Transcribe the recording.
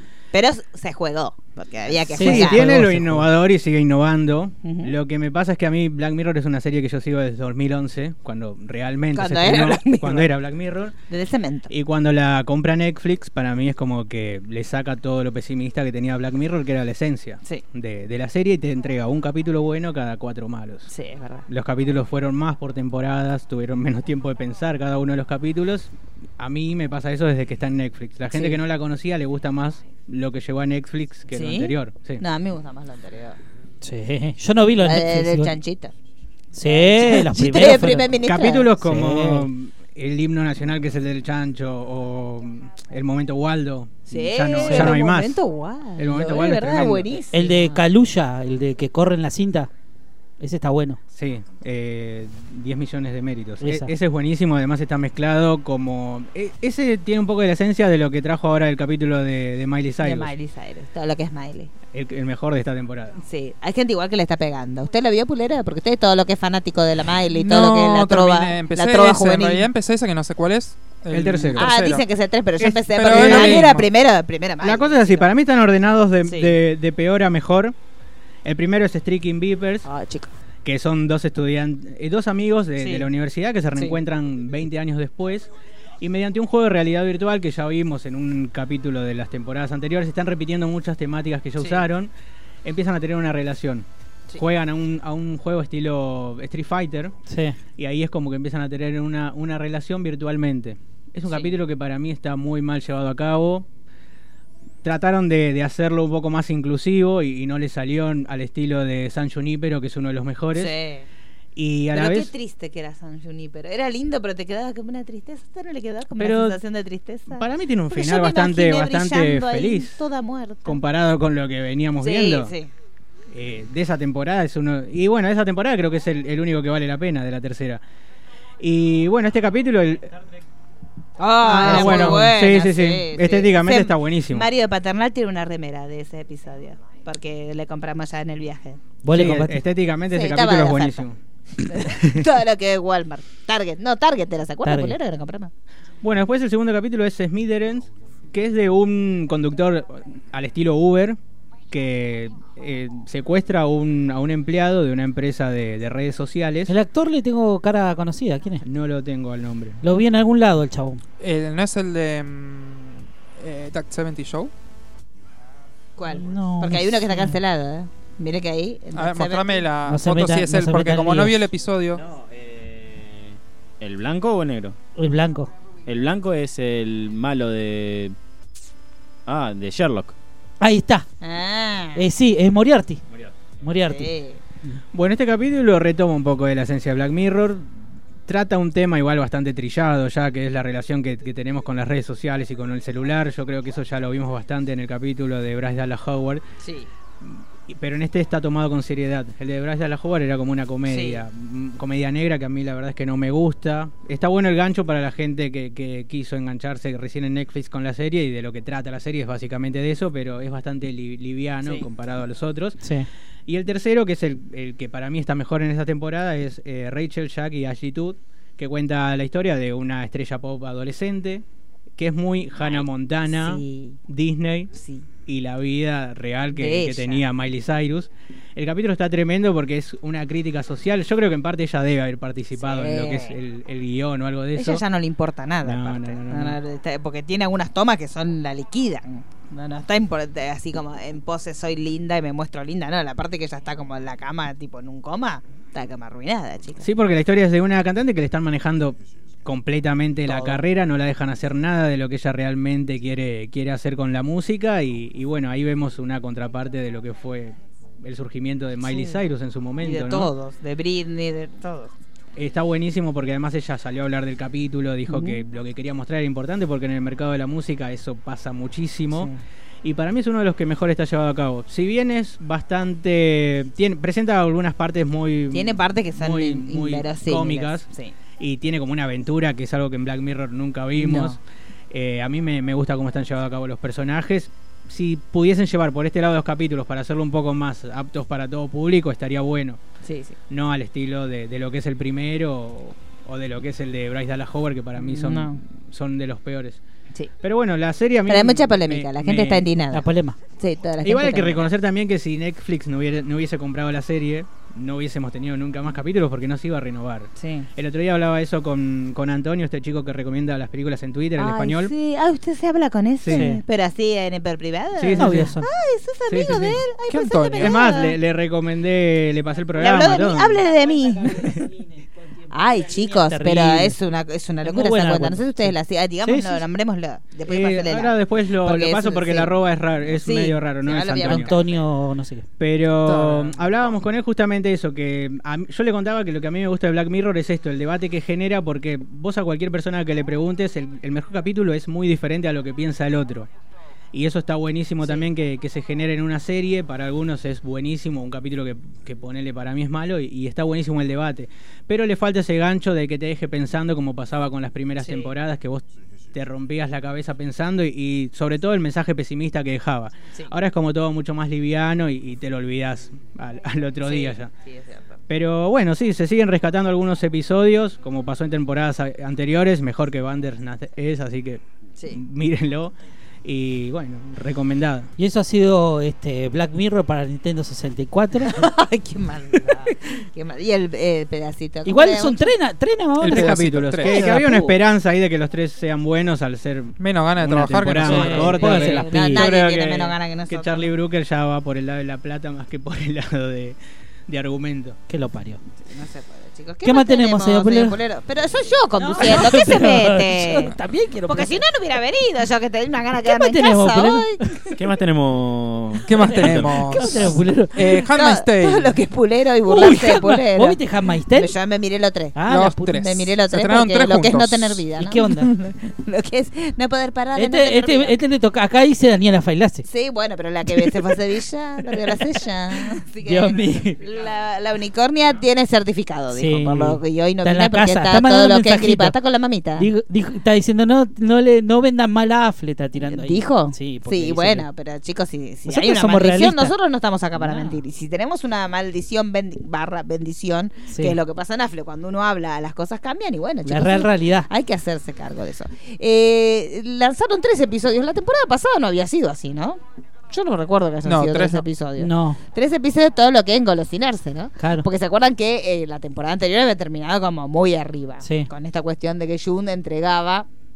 Pero se juegó. porque había que Sí, jugar. tiene lo innovador y sigue innovando. Lo que me pasa es que a mí Black Mirror es una serie que yo sigo desde 2011, cuando realmente Cuando se era estrenó, Black Mirror. cuando era Black Mirror. Desde el cemento. Y cuando la compra Netflix, para mí es como que le saca todo lo pesimista que tenía Black Mirror, que era la esencia de, de la serie, y te entrega un capítulo bueno cada cuatro malos. Sí, es verdad. Los capítulos fueron más por temporadas, tuvieron menos tiempo de pensar cada uno de los capítulos. A mí me pasa eso desde que está en Netflix. La gente Sí. que no la conocía le gusta más lo que llegó a Netflix que lo ¿Sí? anterior. Sí. No, a mí me gusta más lo anterior. Sí, yo no vi los La Eh, de- Netflix, del igual. chanchito. Sí, los Sí, tres primeros fueron- primer ministro. Capítulos como el himno nacional que es el del chancho o el momento Waldo. Sí, ya no, ya no el hay más. momento Waldo, El momento es Waldo es verdad, tremendo. buenísimo. El de Caluya, el de que corre en la cinta. Ese está bueno. Sí, eh, 10 millones de méritos. E- Esa. ese es buenísimo, además está mezclado como... e- ese tiene un poco de la esencia de lo que trajo ahora el capítulo de, de De Miley Cyrus. Miley Cyrus, todo lo que es Miley. El, el mejor de esta temporada. Sí, hay gente igual que le está pegando. ¿Usted lo vio, Pulera? Porque usted todo lo que es fanático de la Miley, todo lo que es la trova, terminé, empecé la trova ese, En realidad juvenil. empecé ese que no sé cuál es. El tercero. Ah, dicen que es el 3, pero yo Es- empecé pero porque es lo la mía era mismo. primero, primera Miley. La cosa es así, para mí están ordenados de, Sí. de- de peor a mejor. El primero es Streaking Beepers, Ah, chico. que son dos estudiantes, eh, dos amigos de, Sí. de la universidad que se reencuentran 20 años después. Y mediante un juego de realidad virtual que ya vimos en un capítulo de las temporadas anteriores, están repitiendo muchas temáticas que ya Sí. usaron, empiezan a tener una relación. Juegan a un, a un juego estilo Street Fighter Sí. y ahí es como que empiezan a tener una, una relación virtualmente. Es un capítulo que para mí está muy mal llevado a cabo. Trataron de, de hacerlo un poco más inclusivo y, y no le salió al estilo de San Junipero, que es uno de los mejores. Sí. Y a Pero la qué vez, triste que era San Junipero. Era lindo, pero te quedaba como una tristeza. ¿Usted no le quedaba como Pero una sensación de tristeza? para mí tiene un Porque yo final me bastante, imaginé bastante brillando ahí, feliz toda muerta. comparado con lo que veníamos sí, viendo. sí. Eh, de esa temporada es uno. Y bueno, de esa temporada creo que es el, el único que vale la pena de la tercera. Y bueno, este capítulo, el, Ah, Ah, era muy bueno, buena, sí, sí, sí. Estéticamente Ese está buenísimo. Mario de Paternal tiene una remera de ese episodio. Porque le compramos ya en el viaje. ¿Vos le Sí, este compraste? estéticamente Sí, ese estaba capítulo es de buenísimo. Todo lo que es Walmart. Target. No, Target, ¿te la sacó la Target. culera que la compramos? Bueno, después el segundo capítulo es Smithereens, que es de un conductor al estilo Uber que eh, secuestra a un, a un empleado de una empresa de, de redes sociales. El actor le tengo cara conocida. ¿Quién es? No lo tengo al nombre. Lo vi en algún lado, el chabón. Eh, ¿No es el de mm, eh, That 70 Show? ¿Cuál? No, porque no hay uno que sé. está cancelado. ¿eh? Mire que ahí. en A ver, WhatsApp- mostrame la No se foto meta- si es no él, se porque metan como no vi líos. el episodio. No, eh, ¿El blanco o el negro? El blanco. El blanco es el malo de. Ah, de Sherlock. Ahí está. Ah. Eh, sí, es Moriarty. Moriarty. sí. Bueno, este capítulo retoma un poco de la esencia de Black Mirror. Trata un tema igual bastante trillado ya, que es la relación que, que tenemos con las redes sociales y con el celular. Yo creo que eso ya lo vimos bastante en el capítulo de Bryce Dallas Howard. Sí. Y- Pero en este está tomado con seriedad. El de Bryce Dallas Howard era como una comedia, mm, comedia negra que a mí la verdad es que no me gusta. Está bueno el gancho para la gente que, que quiso engancharse recién en Netflix con la serie y de lo que trata la serie es básicamente de eso, pero es bastante li- liviano Sí. comparado a los otros. Sí. Y el tercero, que es el, el que para mí está mejor en esta temporada, es eh, Rachel, Jack y Ashley Tudd, que cuenta la historia de una estrella pop adolescente, que es muy Hannah Montana, Sí. Disney Sí. y la vida real De que, que ella. tenía Miley Cyrus. El capítulo está tremendo porque es una crítica social. Yo creo que en parte ella debe haber participado Sí. en lo que es el, el guión o algo de eso. Ella ya no le importa nada, No, aparte. no, no, no, No, no, está- Porque tiene algunas tomas que son la liquidan. No, no está impor- así como en pose soy linda y me muestro linda. No, la parte que ella está como en la cama, tipo en un coma, está cama arruinada, chicos. Sí, porque la historia es de una cantante que le están manejando completamente la Todo. carrera, no la dejan hacer nada de lo que ella realmente quiere, quiere hacer con la música y, y bueno, ahí vemos una contraparte de lo que fue el surgimiento de Miley Sí. Cyrus en su momento. y de ¿no? todos, de Britney, de todos. Está buenísimo porque además ella salió a hablar del capítulo, dijo que lo que quería mostrar era importante porque en el mercado de la música eso pasa muchísimo. Y para mí es uno de los que mejor está llevado a cabo. Si bien es bastante... Tiene, presenta algunas partes muy... Tiene partes que son muy, in- muy inverosímiles. cómicas Sí. y tiene como una aventura que es algo que en Black Mirror nunca vimos. No. Eh, a mí me, me gusta cómo están llevados a cabo los personajes. Si pudiesen llevar por este lado los capítulos para hacerlo un poco más aptos para todo público, estaría bueno. sí, sí. No al estilo de, de lo que es el primero o, o de lo que es el de Bryce Dallas Howard, que para mí son, No. son de los peores. Pero bueno, la serie a mí Pero hay me- mucha polémica, me- la gente me- está indignada. La polema. Sí, toda la Igual hay gente que está- reconocer también que si Netflix no, hubiera, no hubiese comprado la serie, no hubiésemos tenido nunca más capítulos porque no se iba a renovar. Sí. El otro día hablaba eso con, con Antonio, este chico que recomienda las películas en Twitter, en Ay, español. Sí. Ah, usted se habla con ese. Sí. Pero así en el privado. Sí, sí, sí. Obvio son. Ay, sos Sí, amigo sí, sí. de él. Ay, ¿Qué pensé que Antonio? me Es más, daba. le, le recomendé, le pasé el Le programa. habló de mí. todo. Háblele de mí. Ay, chicos, pero es una, es una Es locura muy buena esa la cuenta. No sé si cuenta, ustedes sí. la sigan. Ah, Digámoslo, Sí, sí, sí. nombrémoslo. Después Eh, pasélela. ahora después lo, Porque lo es- paso porque sí. la roba es, raro, es Sí. medio raro, no Sí, es ahora lo voy a Antonio. buscar. Antonio, no sé qué. Pero Tarán. hablábamos con él justamente eso, que a mí- yo le contaba que lo que a mí me gusta de Black Mirror es esto, el debate que genera, porque vos a cualquier persona que le preguntes, el, el mejor capítulo es muy diferente a lo que piensa el otro. Y eso está buenísimo también que, que se genere en una serie, para algunos es buenísimo, un capítulo que, que ponele para mí es malo y, y está buenísimo el debate. Pero le falta ese gancho de que te deje pensando como pasaba con las primeras Sí. temporadas, que vos te rompías la cabeza pensando y, y sobre todo el mensaje pesimista que dejaba. Sí. Ahora es como todo mucho más liviano y, y te lo olvidás al, al otro Sí, día ya. sí, es cierto. Pero bueno, sí, se siguen rescatando algunos episodios, como pasó en temporadas a- anteriores, mejor que Bandersnatch es, así que Sí. Mm. mírenlo. Y bueno, recomendada. Y eso ha sido este Black Mirror para Nintendo 64. Ay, qué maldad. qué mal. Y el eh, pedacito. Igual Compré son un- tres, na- tres nada más. El Tres pedacito, capítulos. tres. Que, que había una Puh. esperanza ahí de que los tres sean buenos al ser Menos ganas de Una trabajar que temporada nosotros. más corta. Pónganse Sí. las Na- pilas. Yo nadie creo tiene menos ganas que nosotros. Charlie Brooker ya va por el lado de la plata más que por el lado de, de argumento. Que lo parió. No se puede, chicos. ¿Qué más tenemos, señor señor Pulero? Pero soy yo conduciendo. ¿Qué se Pero mete? yo también quiero Porque si no, no hubiera venido yo que tenía una gana de ¿Qué quedarme más en tenemos, casa Pulero? hoy. ¿Qué más tenemos? ¿Qué más ¿Qué más tenemos? tenemos, Pulero? eh, Handmaid's Todo- Todo Tale. lo que es pulero y Uy, burlarse de Handma- pulero. ¿Vos viste Handmaid's Tale? Pero ya me miré lo tres. Ah, la Los puta. tres. Me miré lo Se tres estrenaron porque tres lo que es no juntos. tener vida, ¿Y ¿no? qué onda? lo que es no poder parar de no Este, tener vida. este, este le toca. Acá dice Daniela Failase. Sí, bueno, pero la que se fue a Sevilla perdió la sella. Así que Dios mío. La, la unicornia tiene certificado, dijo. Sí. Por lo que- y hoy no Está en vine la porque casa, está, está todo mandando lo que es mensajito. gripa. Está con la mamita. Digo- dijo- está diciendo no no le no vendan mala afle está tirando ahí. ¿Dijo? sí, porque Sí, dice bueno, pero chicos, si, si Nosotros hay una somos maldición, realistas. nosotros no estamos acá para No. mentir. Y si tenemos una maldición bendi- barra bendición, Sí. que es lo que pasa en AFLE, cuando uno habla, las cosas cambian y bueno, que chicos. la real realidad Hay que hacerse cargo de eso. Eh, lanzaron tres episodios. La temporada pasada no había sido así, ¿no? Yo no recuerdo que hayan No, sido tres tres, no. episodios. no Tres episodios, todo lo que es engolosinarse, ¿no? Claro. Porque se acuerdan que eh, la temporada anterior había terminado como muy arriba. Sí. Con esta cuestión de que Jun entregaba